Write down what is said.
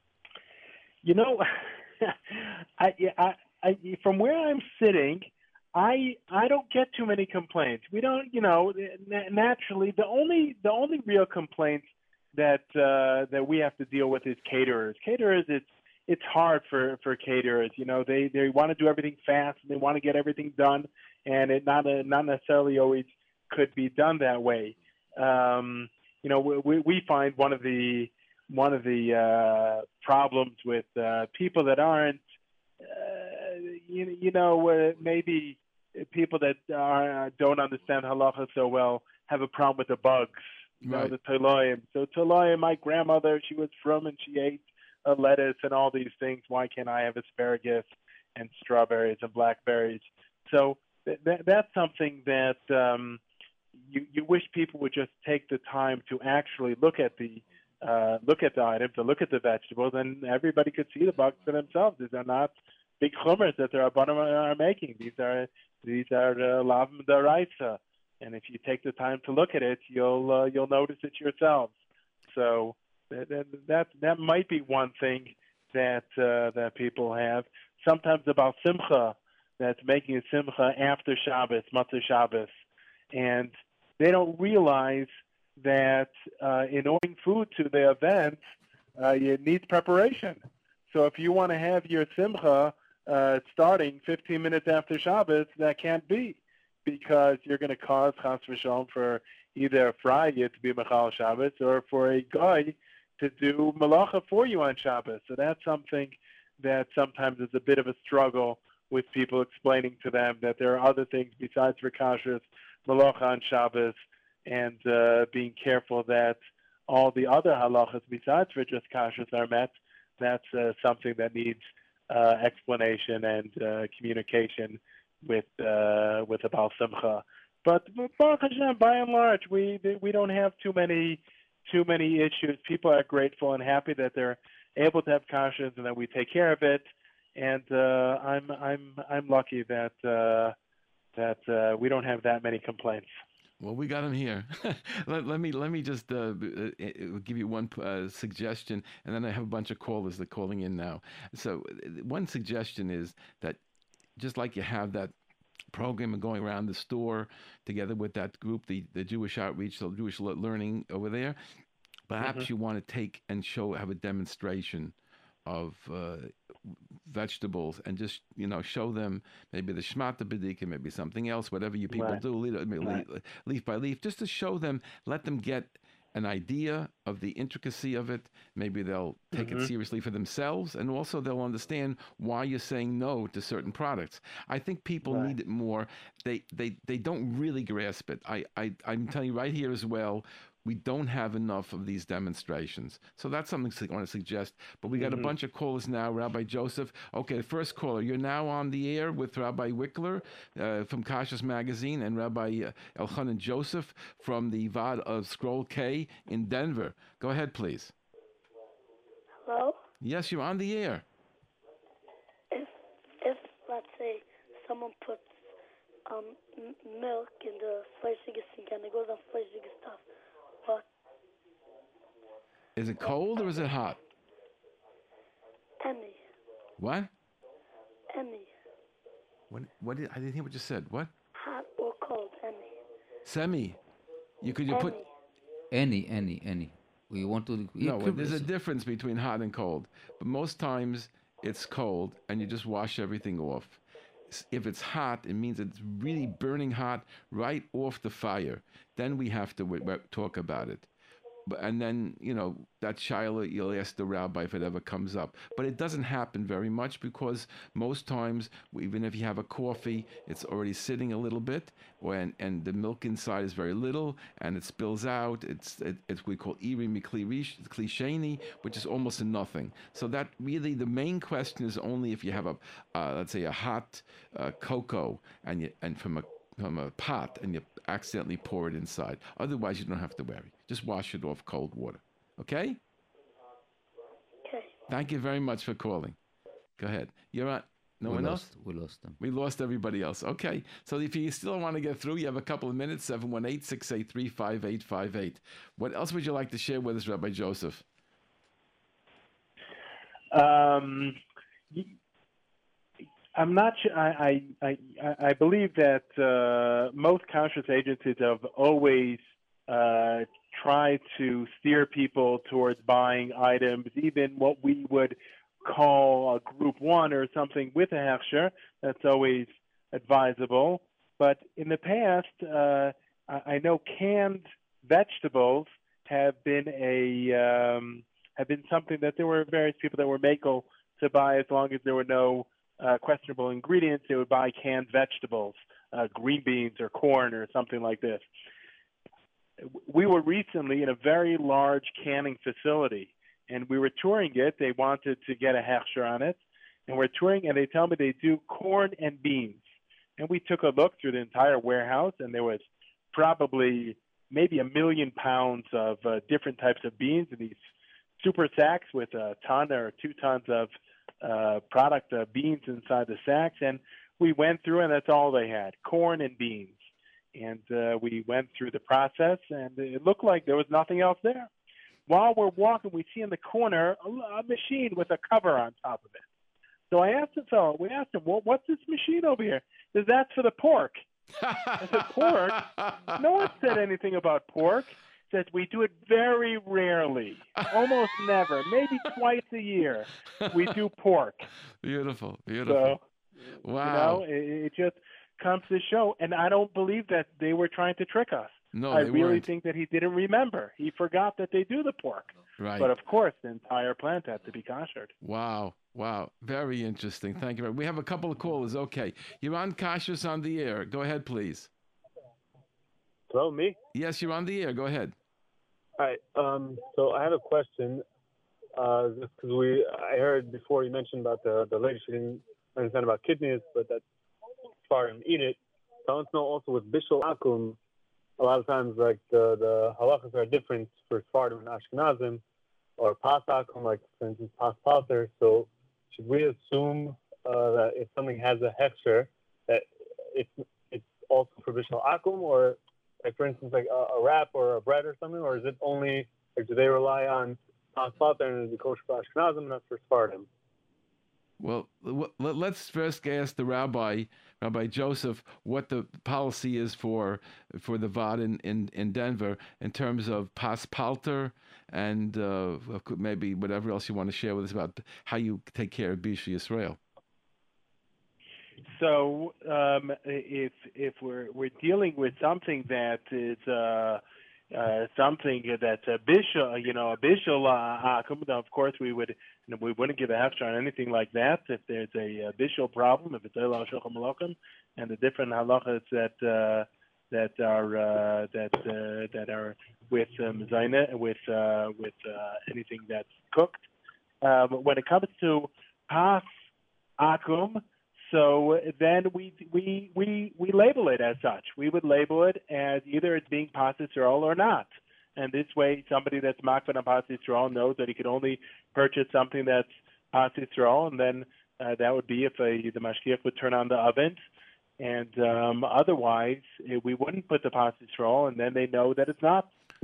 You know, I, I, I, from where I'm sitting, I I don't get too many complaints. We don't, you know, naturally the only the only real complaints that uh, that we have to deal with is caterers. Caterers, it's it's hard for for caterers. You know, they they want to do everything fast and they want to get everything done, and it not uh, not necessarily always could be done that way. Um, you know, we, we find one of the one of the uh, problems with uh, people that aren't, uh, you, you know, maybe people that are, don't understand halacha so well have a problem with the bugs. You right. know, the toloim. So toloim, my grandmother, she was from and she ate a lettuce and all these things. Why can't I have asparagus and strawberries and blackberries? So th- that's something that um, you, you wish people would just take the time to actually look at the uh, look at the items to look at the vegetables, and everybody could see the bugs for themselves. These are not big chumras that their rabbanim are making. These are these are uh, lavim daraisa, and if you take the time to look at it, you'll uh, you'll notice it yourselves. So that, that that that might be one thing that uh, that people have. Sometimes about simcha, that's making a simcha after Shabbos, Motzei Shabbos, and they don't realize that uh, in ordering food to the event, uh, it needs preparation. So if you want to have your simcha uh, starting 15 minutes after Shabbos, that can't be because you're going to cause chas v'shalom for either a fraya to be machal Shabbos or for a guy to do malacha for you on Shabbos. So that's something that sometimes is a bit of a struggle with people explaining to them that there are other things besides for kashrus malacha on Shabbos and uh, being careful that all the other halachas besides just kashrus are met, that's uh, something that needs uh, explanation and uh, communication with uh, with the Baal Simcha. But Baruch Hashem, by and large, we we don't have too many too many issues. People are grateful and happy that they're able to have conscience and that we take care of it. And uh, I'm I'm I'm lucky that that uh, we don't have that many complaints. Well, we got them here. let, let, me let me just uh, uh, uh, give you one uh, suggestion, and then I have a bunch of callers that are calling in now. So, uh, one suggestion is that just like you have that program going around the store together with that group, the, the Jewish Outreach, the Jewish Learning over there, perhaps mm-hmm. you want to take and show, have a demonstration of uh, vegetables and just you know show them maybe the shmata bedika, maybe something else, whatever you people right. do, leaf, right. leaf by leaf, just to show them, let them get an idea of the intricacy of it. Maybe they'll take mm-hmm. it seriously for themselves, and also they'll understand why you're saying no to certain products. I think people right. need it more. They they they don't really grasp it. I, I I'm telling you right here as well we don't have enough of these demonstrations. So that's something I want to suggest. But we got mm-hmm. a bunch of callers now. Rabbi Joseph. Okay, first caller. You're now on the air with Rabbi Wikler uh, from Kashrus Magazine and Rabbi uh, Elchanan Joseph from the Vaad of Scroll K in Denver. Go ahead, please. Hello? Yes, you're on the air. If, if let's say, someone puts um, m- milk in the fleischiges and it goes on fleischiges stuff, is it cold or is it hot? Emmy. What? Emmy. What? What? Did, I didn't hear what you said. What? Hot or cold? Emmy. Semi. You could you any. put any any any. We want to. No, there's a difference between hot and cold. But most times it's cold, and you just wash everything off. If it's hot, it means it's really burning hot right off the fire. Then we have to w- w- talk about it and then you know that Shiloh you'll ask the rabbi if it ever comes up. But it doesn't happen very much because most times, even if you have a coffee, it's already sitting a little bit, when and the milk inside is very little, and it spills out. It's it, it's we call iri klisheni, which is almost nothing. So that really the main question is only if you have a uh, let's say a hot uh, cocoa and you, and from a from a pot and you accidentally pour it inside. Otherwise, you don't have to worry. Just wash it off cold water. Okay? Okay. Thank you very much for calling. Go ahead. You're on. No we one lost, else? We lost them. We lost everybody else. Okay. So if you still want to get through, you have a couple of minutes 718 683 5858. What else would you like to share with us, Rabbi Joseph? Um, I'm not sure. I I I, I believe that uh, most kashrus agencies have always uh, tried to steer people towards buying items, even what we would call a group one or something with a hechsher. That's always advisable. But in the past, uh, I know canned vegetables have been a um, have been something that there were various people that were makel to buy as long as there were no uh, questionable ingredients, they would buy canned vegetables, uh, green beans or corn or something like this. We were recently in a very large canning facility, and we were touring it. They wanted to get a hechsher on it, and we're touring, and they tell me they do corn and beans. And we took a look through the entire warehouse, and there was probably maybe a million pounds of uh, different types of beans in these super sacks with a ton or two tons of uh, product uh, beans inside the sacks, and we went through, and that's all they had: corn and beans. And uh, we went through the process, and it looked like there was nothing else there. While we're walking, we see in the corner a, a machine with a cover on top of it. So I asked the fellow, we asked him, well, what's this machine over here? Is that for the pork. I said, pork? No one said anything about pork says we do it very rarely, almost never, maybe twice a year. We do pork. Beautiful, beautiful. So, wow. You know, it, it just comes to show, and I don't believe that they were trying to trick us. No, I really weren't. think that he didn't remember. He forgot that they do the pork. Right. But of course, the entire plant had to be koshered. Wow. Wow. Very interesting. Thank you. Very we have a couple of callers. Okay. You're on Kashrus on the air. Go ahead, please. Hello, me? Yes, you're on the air. Go ahead. Hi. Um, so I have a question. Uh, because we, I heard before you mentioned about the the lady she didn't understand about kitniyos, but that Sfardim eat it. So I want to know also with Bishul Akum, a lot of times like the, the halachas are different for Sfardim and Ashkenazim, or Pas Akum, like for instance Pas Palter. So should we assume uh, that if something has a hechsher, that it's it's also for Bishul Akum, or like for instance like a, a wrap or a bread or something, or is it only like do they rely on Pas Palter and it kosher for Ashkenazim and not for Sfardim? Well, let's first ask the rabbi, Rabbi Joseph, what the policy is for for the Vaad in, in, in Denver in terms of Pas Palter and uh, maybe whatever else you want to share with us about how you take care of Bishul Yisrael. So um, if if we're we're dealing with something that is uh, uh, something that's a bishul, you know, a bishul uh, of course we would know, we wouldn't give a hechsher on anything like that. If there's a, a bishul problem, if it's elah shochem malachim, and the different halachas that uh, that are uh, that uh, that are with um, zayna, with uh, with uh, anything that's cooked. Um, when it comes to pas akum, so then we we we we label it as such. We would label it as either it's being pas or not. And this way, somebody that's makpid on pas Yisrael knows that he could only purchase something that's pas Yisrael, and then uh, that would be if a, the mashgiach would turn on the oven. And um, otherwise, eh, we wouldn't put the pas Yisrael, and then they know that it's not